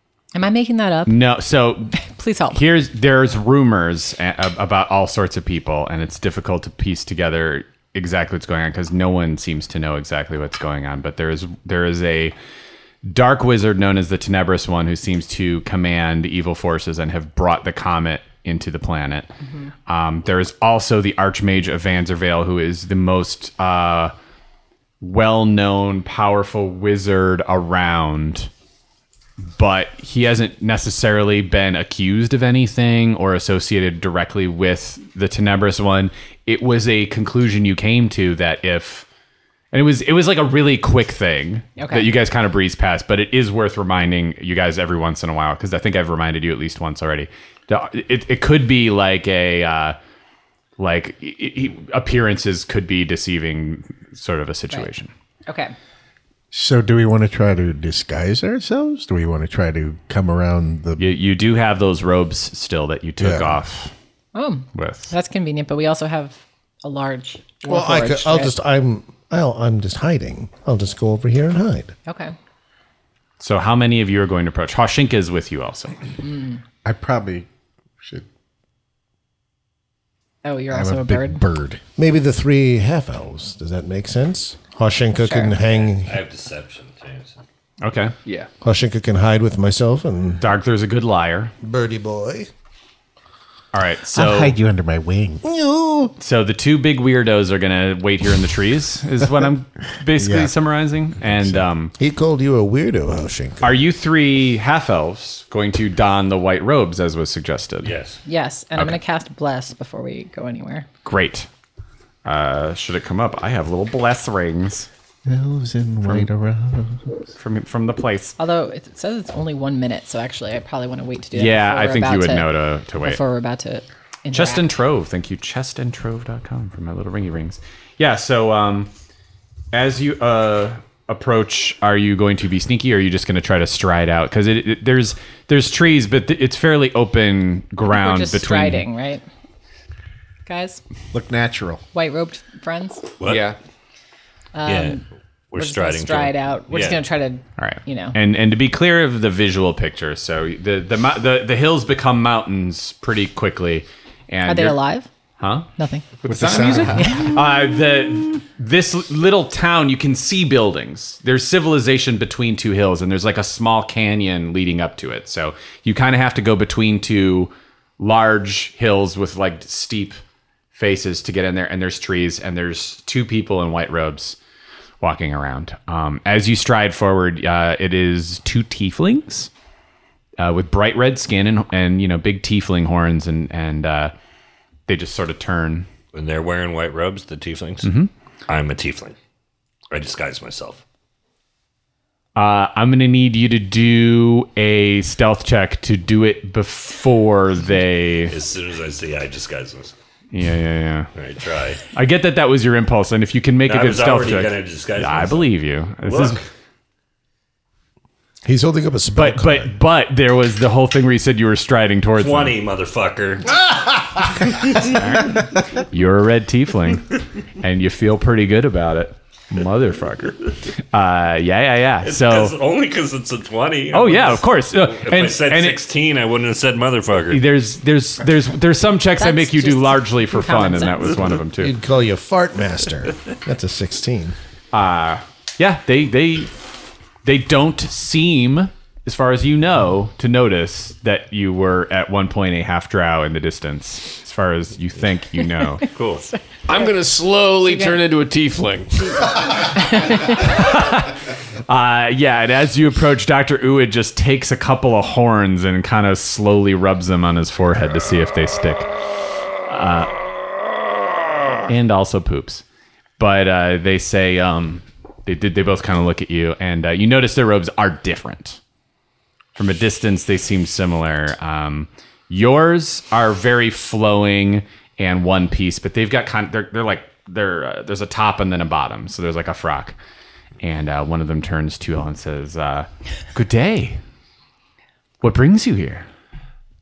Am I making that up? No. So Please help. here's there's rumors a- ab- about all sorts of people, and it's difficult to piece together exactly what's going on because no one seems to know exactly what's going on. But there is there is a dark wizard known as the Tenebrous One who seems to command evil forces and have brought the comet into the planet. Um, there is also the Archmage of Vanzervale, who is the most uh, well-known, powerful wizard around but he hasn't necessarily been accused of anything or associated directly with the Tenebrous one. It was a conclusion you came to that if and it was it was like a really quick thing Okay. that you guys kind of breezed past, but it is worth reminding you guys every once in a while because I think I've reminded you at least once already. The- It, it could be like a uh, like i i appearances could be deceiving sort of a situation. Okay. So, do we want to try to disguise ourselves? Do we want to try to come around the? You you do have those robes still that you took Yeah. off Oh, with. that's convenient. But we also have a large. Well, I warforged, could, I'll right? just I'm I'll, I'm just hiding. I'll just go over here and hide. Okay. So how many of you are going to approach? Hoshinka is with you also. I probably should. Oh, you're I'm also a, a, bird. big bird. Maybe the three half elves. Does that make sense? Hoshinka can hang. I have deception too. so- Okay. Yeah. Hoshinka can hide with myself and Darkther's a good liar. Birdie Boy. All right. So hide you under my wing. so the two big weirdos are going to wait here in the trees is what I'm basically Yeah. summarizing. And um, He called you a weirdo, Hoshinka. are you three half elves going to don the white robes as was suggested? Yes. Yes, and I'm going to cast bless before we go anywhere. Great. Uh, should it come up? I have little bless rings Elves in white around. from from the place. Although it it says it's only one minute, so actually I probably want to wait to do that. Yeah, before I we're think you about would know to, to wait. before we're about to. Interact. Chest and Trove. Thank you, chestandtrove.com for my little ringy rings. Yeah, so um, as you uh, approach, are you going to be sneaky or are you just going to try to stride out? Because it, it- there's there's trees, but th- it's fairly open we're ground just between. striding, right? Guys, Look natural. white robed friends. What? Yeah. yeah. We're, We're just gonna striding. Um, stride to- out. We're just Yeah. going to try to. All right. You know. And and to be clear of the visual picture, so the the mou- the, the hills become mountains pretty quickly. And Are they you're- alive? Huh? Nothing. With the sound music. uh, the this little town you can see buildings there's civilization between two hills and there's like a small canyon leading up to it so you kind of have to go between two large hills with like steep faces to get in there and there's trees and there's two people in white robes walking around um, as you stride forward uh, it is two tieflings uh, with bright red skin and, and you know big tiefling horns and and uh, they just sort of turn When they're wearing white robes, the tieflings. I'm a tiefling. I disguise myself. Uh, I'm gonna need you to do a stealth check to do it before they. Yeah, As soon as I see, I disguise myself. yeah, yeah. All right, try. I get that that was your impulse, and if you can make a I good was stealth already check, gonna disguise I myself. believe you. This Look, is, He's holding up a spell. but but but there was the whole thing where you said you were striding towards them. twenty, motherfucker. You're a red tiefling, and you feel pretty good about it, motherfucker. Uh, yeah, yeah, yeah. Because- so, only because it's a twenty. I oh wouldn't yeah, have- of course. Uh, If I said and it- sixteen, I wouldn't have said motherfucker. there's there's there's there's some checks I That's make you do just largely for fun, common and that sense. was one of them too. He'd call you fart master. That's a sixteen. yeah they they they don't seem as far as you know to notice that you were at one point a half drow in the distance as far as you think you know Cool. I'm going to slowly turn into a tiefling. uh, yeah and as you approach dr uid just takes a couple of horns and kind of slowly rubs them on his forehead to see if they stick uh, and also poops but uh, they say um, they, did. they both kind of look at you and uh, you notice their robes are different from a distance they seem similar um, yours are very flowing and one piece, but they've got kind. They're, they're like they're uh, there's a top and then a bottom, so there's like a frock. And uh, one of them turns to Elle and says, uh, "Good day. What brings you here?